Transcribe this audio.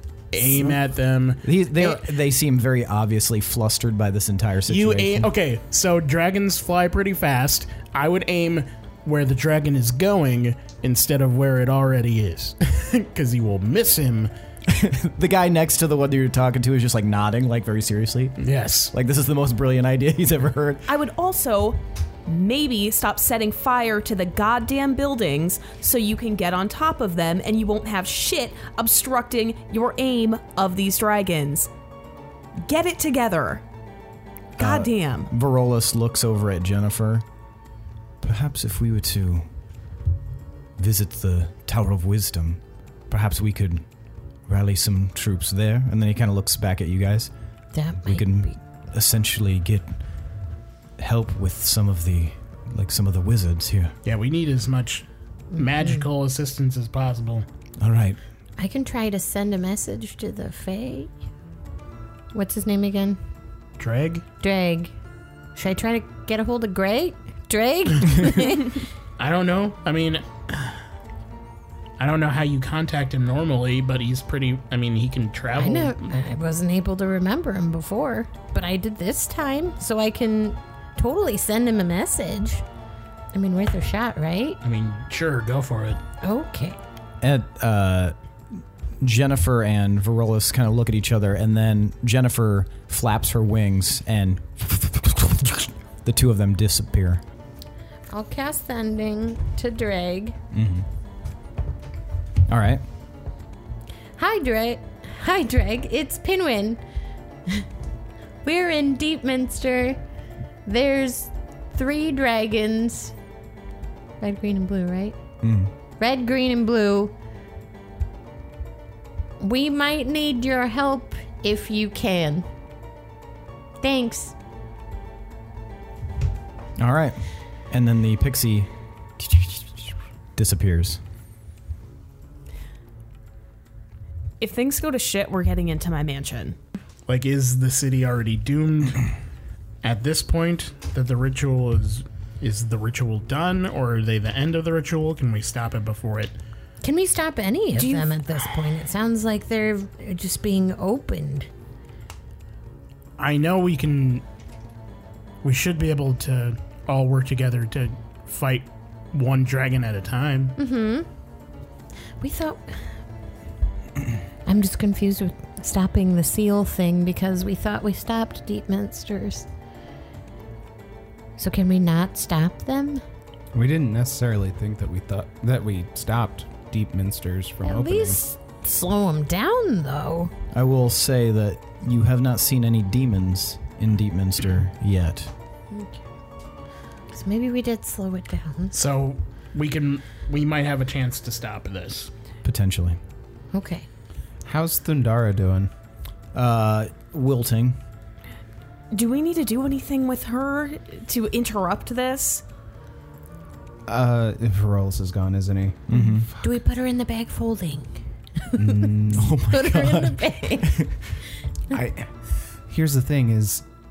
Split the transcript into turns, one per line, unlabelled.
Aim at them.
They they, they seem very obviously flustered by this entire
You
situation.
aim. Okay, so dragons fly pretty fast. I would aim where the dragon is going instead of where it already is, because you will miss him.
the guy next to the one that you're talking to is just like nodding, like very seriously.
Yes.
Like this is the most brilliant idea he's ever heard.
I would also maybe stop setting fire to the goddamn buildings so you can get on top of them and you won't have shit obstructing your aim of these dragons. Get it together.
Uh,
Goddamn.
Varolus looks over at Jennifer. Perhaps if we were to visit the Tower of Wisdom, perhaps we could rally some troops there. And then he kind of looks back at you guys.
That
We
might
can
be-
essentially get help with some of the like some of the wizards here.
Yeah, we need as much magical assistance as possible.
All right.
I can try to send a message to the Fae. What's his name again?
Dreg?
Drag. Should I try to get a hold of Greg? Drag?
I don't know. I mean, I don't know how you contact him normally, but he's pretty. I mean, he can travel.
I know I wasn't able to remember him before, but I did this time, so I can totally send him a message. I mean, worth a shot, right?
I mean, sure, go for it.
Okay.
And uh, Jennifer and Varolus kind of look at each other, and then Jennifer flaps her wings, and the two of them disappear.
I'll cast sending to Drag.
All right.
Hi, Dreg. Hi, Dreg. It's Pinwin. We're in Deepminster. There's three dragons. Red, green, and blue, right? Red, green, and blue. We might need your help if you can. Thanks.
All right. And then the pixie disappears.
If things go to shit, we're getting into my mansion.
Like, is the city already doomed at this point? That the ritual is is the ritual done, or are they the end of the ritual? Can we stop it before it?
Can we stop any of
you-
them at this point? It sounds like they're just being opened.
I know we can. We should be able to all work together to fight one dragon at a time.
Mm-hmm. We thought. I'm just confused with stopping the seal thing because we thought we stopped Deepminsters. So can we not stop them?
We didn't necessarily think that we thought that we stopped Deep Minsters from
At
opening.
least slow them down, though.
I will say that you have not seen any demons in Deepminster yet.
Because maybe we did slow it down.
So we can we might have a chance to stop this.
Potentially.
Okay.
How's Thundara doing?
Uh, wilting.
Do we need to do anything with her to interrupt this?
Uh, Varolus is gone, isn't he?
Do we put her in the bag folding?
Mm,
Oh my
Put her in the bag.
I. Here's the thing: is